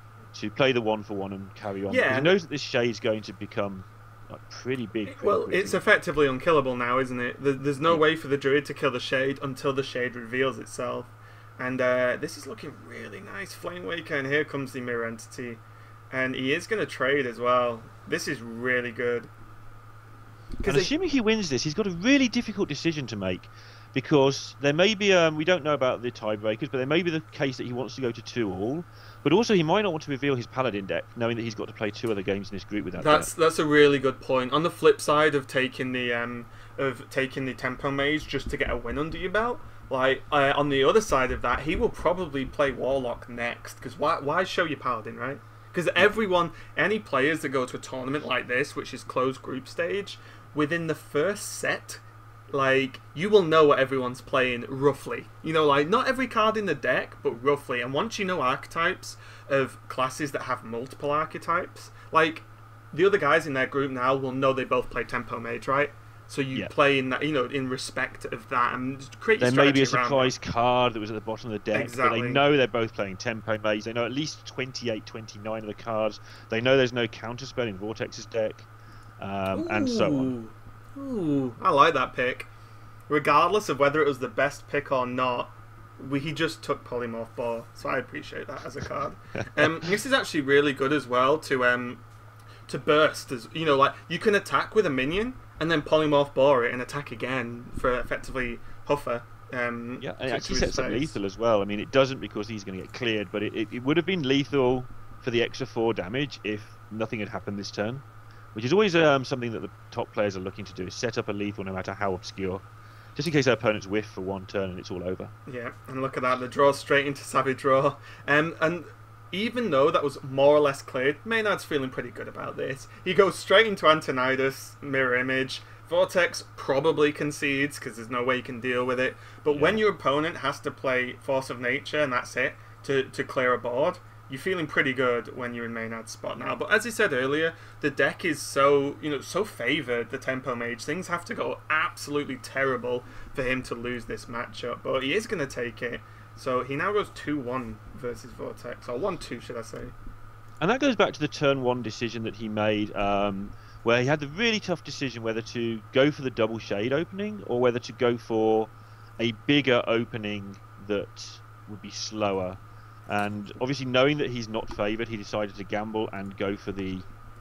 to play the one for one and carry on. Yeah, he knows that this shade's going to become like pretty big. pretty Well, quickly. it's effectively unkillable now, isn't it? There's no way for the druid to kill the shade until the shade reveals itself. And uh, this is looking really nice, Flame Waker, and here comes the mirror entity. And he is going to trade as well. This is really good. And assuming he wins this, he's got a really difficult decision to make because there may be um, we don't know about the tiebreakers, but there may be the case that he wants to go to two all, but also he might not want to reveal his paladin deck, knowing that he's got to play two other games in this group with that. that's deck. that's a really good point. On the flip side of taking the um, of taking the tempo mage just to get a win under your belt, like uh, on the other side of that, he will probably play warlock next. Because why why show your paladin, right? Because everyone, any players that go to a tournament like this, which is closed group stage, within the first set, like you will know what everyone's playing roughly. You know, like not every card in the deck, but roughly. And once you know archetypes of classes that have multiple archetypes, like the other guys in their group now will know they both play tempo mage, right? So you play in that, you know, in respect of that, and create. There may be a around that. surprise card that was at the bottom of the deck, but they know they're both playing Tempo mage. They know at least 28, 29 of the cards. They know there's no counterspell in Vortex's deck, um, and so on. Ooh. I like that pick. Regardless of whether it was the best pick or not, we, he just took Polymorph Boar, so I appreciate that as a card. um, this is actually really good as well to um, to burst. As you know, like you can attack with a minion and then Polymorph Boar it and attack again for effectively Huffer. Um, Yeah, and it actually sets up lethal as well. I mean, it doesn't because he's going to get cleared, but it, it, it would have been lethal for the extra four damage if nothing had happened this turn, which is always um, something that the top players are looking to do: is set up a lethal no matter how obscure, just in case their opponents whiff for one turn and it's all over. Yeah, and look at that, the draw straight into Savage Roar. Um, and even though that was more or less cleared, Maynard's feeling pretty good about this. He goes straight into Antonidas, Mirror Image. Vortex probably concedes because there's no way you can deal with it. But when your opponent has to play Force of Nature and that's it to, to clear a board, you're feeling pretty good when you're in Maynard's spot now. But as I said earlier, the deck is so you know so favoured. The Tempo Mage things have to go absolutely terrible for him to lose this matchup. But he is going to take it. So he now goes two one versus Vortex, or one two should I say? And that goes back to the turn one decision that he made, um, where he had the really tough decision whether to go for the double shade opening or whether to go for a bigger opening that would be slower. And obviously, knowing that he's not favoured, he decided to gamble and go for the